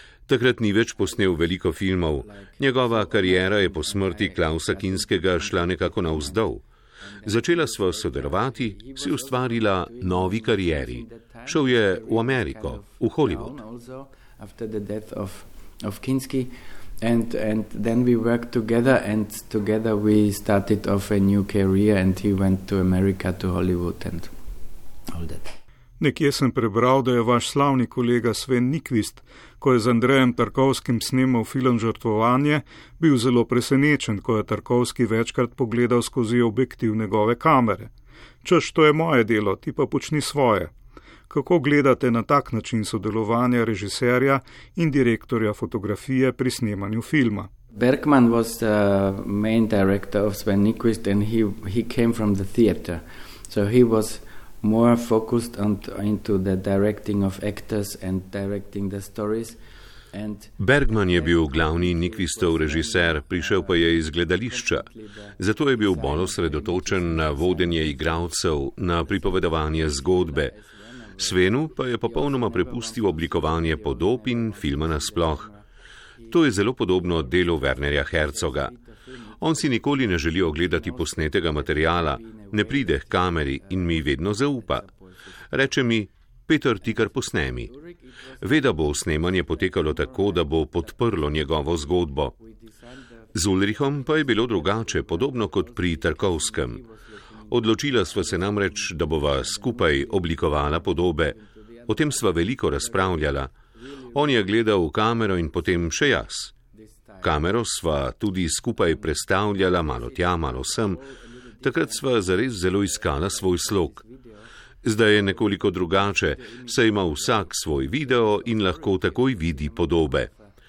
Takrat ni več posnel veliko filmov, njegova karijera je po smrti Klausa Kinskega šla nekako navzdol. Začela sva sodelovati, si ustvarila novi karieri. Šel je v Ameriko, v Hollywood. And, and then we worked together, and together we started off a new career. And he went to America, to Hollywood, and Nekje sem prebral, da je vaš slavni kolega Sven Nikvist, ko je z Andrejem Tarkovskim snemal film Žrtvovanje, bil zelo presenečen, ko je Tarkovski večkrat pogledal skozi objektiv njegove kamere. Češ, to je moje delo, ti pa počni svoje. Kako gledate na tak način sodelovanja režiserja in direktorja fotografije pri snemanju filma? Bergman was the main director of Sven Nykvist and he, he came from the theater. So he was more focused on, into the directing of actors and directing the stories. Bergman je bil glavni Nikvistov režiser, prišel pa je iz gledališča. Zato je bil bolj osredotočen na vodenje igralcev, na pripovedovanje zgodbe. Svenu pa je popolnoma prepustil oblikovanje podob in filma nasploh. To je zelo podobno delu Wernerja Herzoga. On si nikoli ne želi ogledati posnetega materijala, ne pride k kameri in mi vedno zaupa. Reče mi, Peter, ti kar posnemi. Ve, da bo snemanje potekalo tako, da bo podprlo njegovo zgodbo. Z Ulrihom pa je bilo drugače, podobno kot pri Tarkovskem. Odločila sva se namreč, da bova skupaj oblikovala podobe. O tem sva veliko razpravljala. On je gledal v kamero in potem še jaz. Kamero sva tudi skupaj predstavljala, malo tja, malo sem. Takrat sva zares zelo iskala svoj slog. Zdaj je nekoliko drugače, saj ima vsak svoj video in lahko takoj vidi podobe.